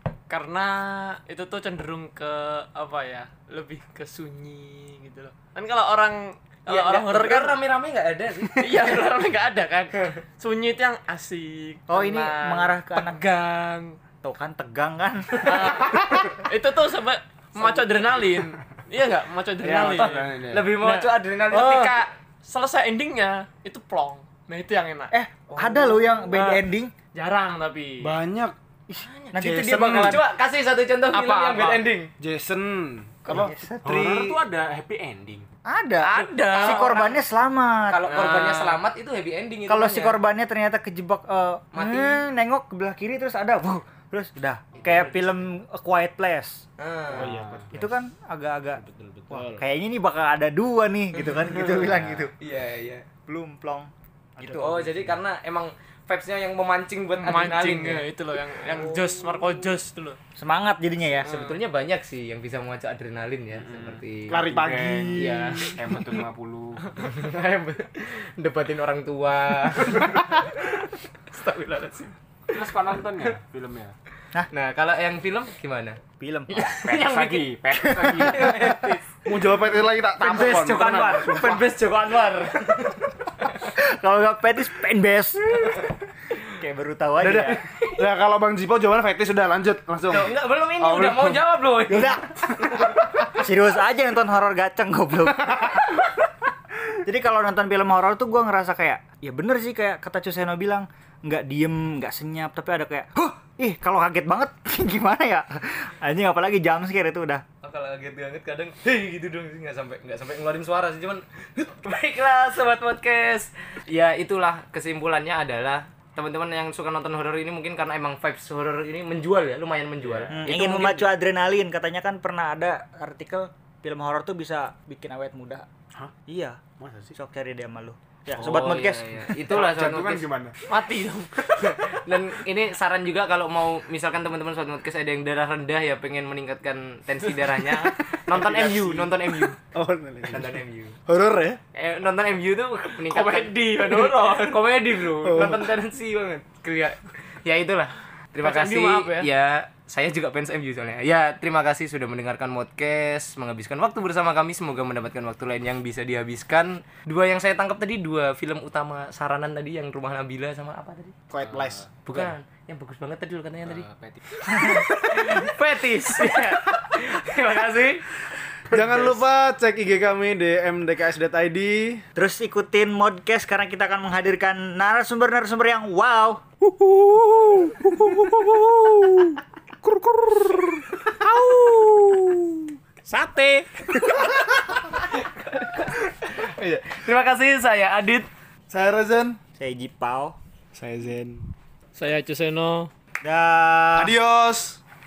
karena itu tuh cenderung ke apa ya lebih ke sunyi gitu loh kan kalau orang kalau Iya, orang nggak- horor kan rame-rame nggak ada sih. iya orang nggak ada kan sunyi itu yang asik Oh, ini tenang, mengarah ke anak- tegang Tuh kan tegang kan. itu tuh sampai memacu adrenalin iya nggak memacu adrenalin Lebih mau Nah, nah, adrenalin. ketika selesai endingnya itu plong nah itu yang enak Eh, ada loh yang Nah. bad ending. jarang tapi banyak Nanti itu dia Jason. bakalan Coba kasih satu contoh film Apa, yang bad apa? ending. Jason apa horor tuh ada happy ending ada. Ada. Si korbannya selamat. Kalau korbannya selamat itu happy ending itu. kan Nah. ya. Kalau si namanya. korbannya ternyata kejebak eh, Mati. hmm, nengok ke belah kiri terus ada wuh, terus udah kayak film A Quiet Place. Oh, Ah. iya, Itu kan agak-agak betul. wah, kayaknya nih bakal ada dua nih gitu kan gitu bilang gitu. Iya, iya. Belum plong. Gitu. Oh, jadi karena emang vibes-nya yang memancing buat mancing adrenalin. ya. itu loh yang yang jos Marco Jos itu loh Semangat jadinya ya. Sebetulnya banyak sih yang bisa memacu adrenalin ya, seperti lari pagi Iya. emang tuh 50 debatin orang tua. terus kau nonton ya filmnya Nah, kalau yang film gimana? Film. pets lagi pets lagi mau jawab itu lagi tak tampon Fanbase Joko Anwar. Fanbase Joko Anwar. Kalau nggak petis penbes. kayak baru tahu aja. Dadah. ya. Nah, kalau Bang Jipo jawaban fetish sudah lanjut langsung. Loh, enggak belum ini Oh, udah belum. mau jawab loh. Udah. Serius aja nonton horor gaceng goblok. Jadi kalau nonton film horor tuh gua ngerasa kayak ya bener sih kayak kata Cuseno bilang nggak diem nggak senyap tapi ada kayak huh ih kalau kaget banget gimana ya anjing apalagi jam scare itu udah Oh, kalau kaget banget kadang hei gitu dong sih nggak sampai nggak sampai ngeluarin suara sih cuman baiklah sobat podcast ya itulah kesimpulannya adalah teman-teman yang suka nonton horor ini mungkin karena emang vibes horor ini menjual ya lumayan menjual itu Hmm, mungkin ingin memacu adrenalin katanya kan pernah ada artikel film horor tuh bisa bikin awet muda Hah? iya masa sih sok cari dia malu ya sobat Oh, podcast iya, iya. itulah sobat jantungan podcast gimana mati dong dan ini saran juga kalau mau misalkan teman-teman sobat podcast ada yang darah rendah ya pengen meningkatkan tensi darahnya nonton MU nonton MU Oh, boleh. nonton MU horor ya? eh, nonton MU tuh meningkatkan komedi kan horor komedi bro nonton tendensi banget Kelihat. ya itulah terima Fans kasih MU, maaf ya. ya. saya juga fans MU soalnya ya terima kasih sudah mendengarkan podcast menghabiskan waktu bersama kami semoga mendapatkan waktu lain yang bisa dihabiskan dua yang saya tangkap tadi dua film utama saranan tadi yang rumah Nabila sama apa tadi Quiet place. bukan, yang bagus banget tadi lo katanya tadi Petis. petis Ya. terima kasih Jangan lupa cek IG kami di mdks.id. Terus ikutin modcast karena kita akan menghadirkan narasumber-narasumber yang wow. sate terima kasih saya Adit Saya Rezan. Saya Jipau. Saya Zen. saya Cuseno Dah, Adios.